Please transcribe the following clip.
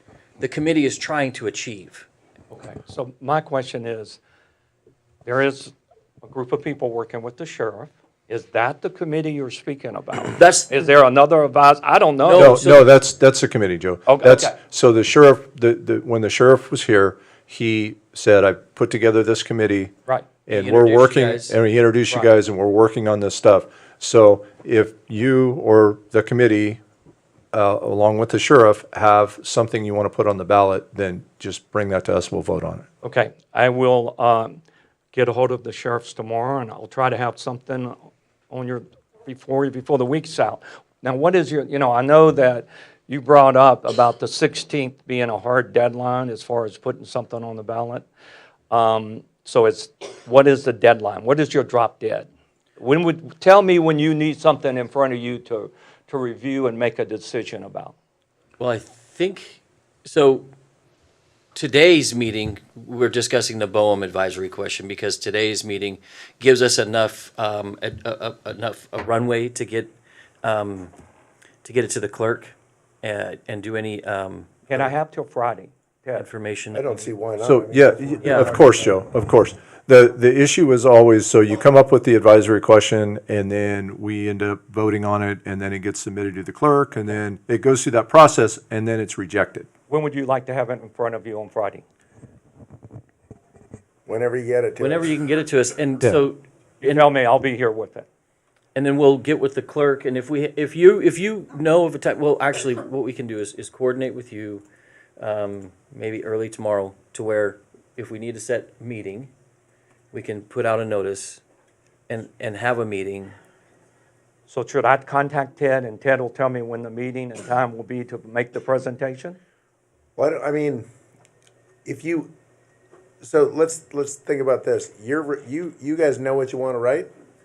the committee is trying to achieve. Okay, so my question is, there is a group of people working with the sheriff. Is that the committee you're speaking about? That's, Is there another advisor? I don't No, know. No, Oh, so- no, that's, that's the committee, Joe. Okay, That's- okay. So the sheriff, the, the, when the sheriff was here, he said, I put together this committee. Right. He And we're introduced you working, guys. and he introduced you Right. guys, and we're working on this stuff. So if you or the committee, uh, along with the sheriff, have something you want to put on the ballot, then just bring that to us, we'll vote on it. Okay, I will um, get ahold of the sheriffs tomorrow, and I'll try to have something on your, before, before the week's out. Now, what is your, you know, I know that you brought up about the 16th being a hard deadline as far as putting something on the ballot. Um, So it's, what is the deadline? What is your drop dead? When would, tell me when you need something in front of you to, to review and make a decision about. well, I think, so today's meeting, we're discussing the Boehm advisory question because today's meeting gives us enough, um, a- a- a- enough runway to get, um, to get it to the clerk and, and do any, um, Can I have till Friday? Ted? information. I don't see why not. I So, mean, yeah, if y- we're- Yeah. of course, Joe, of course. The, the issue is always, so you come up with the advisory question and then we end up voting on it and then it gets submitted to the clerk and then it goes through that process and then it's rejected. When would you like to have it in front of you on Friday? Whenever you get it to Whenever us. you can get it to us, and so, You tell me, I'll be here with it. and then we'll get with the clerk, and if we, if you, if you know of a time, well, actually, what we can do is, is coordinate with you, um, maybe early tomorrow, to where if we need to set a meeting, we can put out a notice and, and have a meeting. So should I contact Ted and Ted will tell me when the meeting and time will be to make the presentation? Why don't, I mean, if you, so let's, let's think about this. You're, re- you, you guys know what you want to write?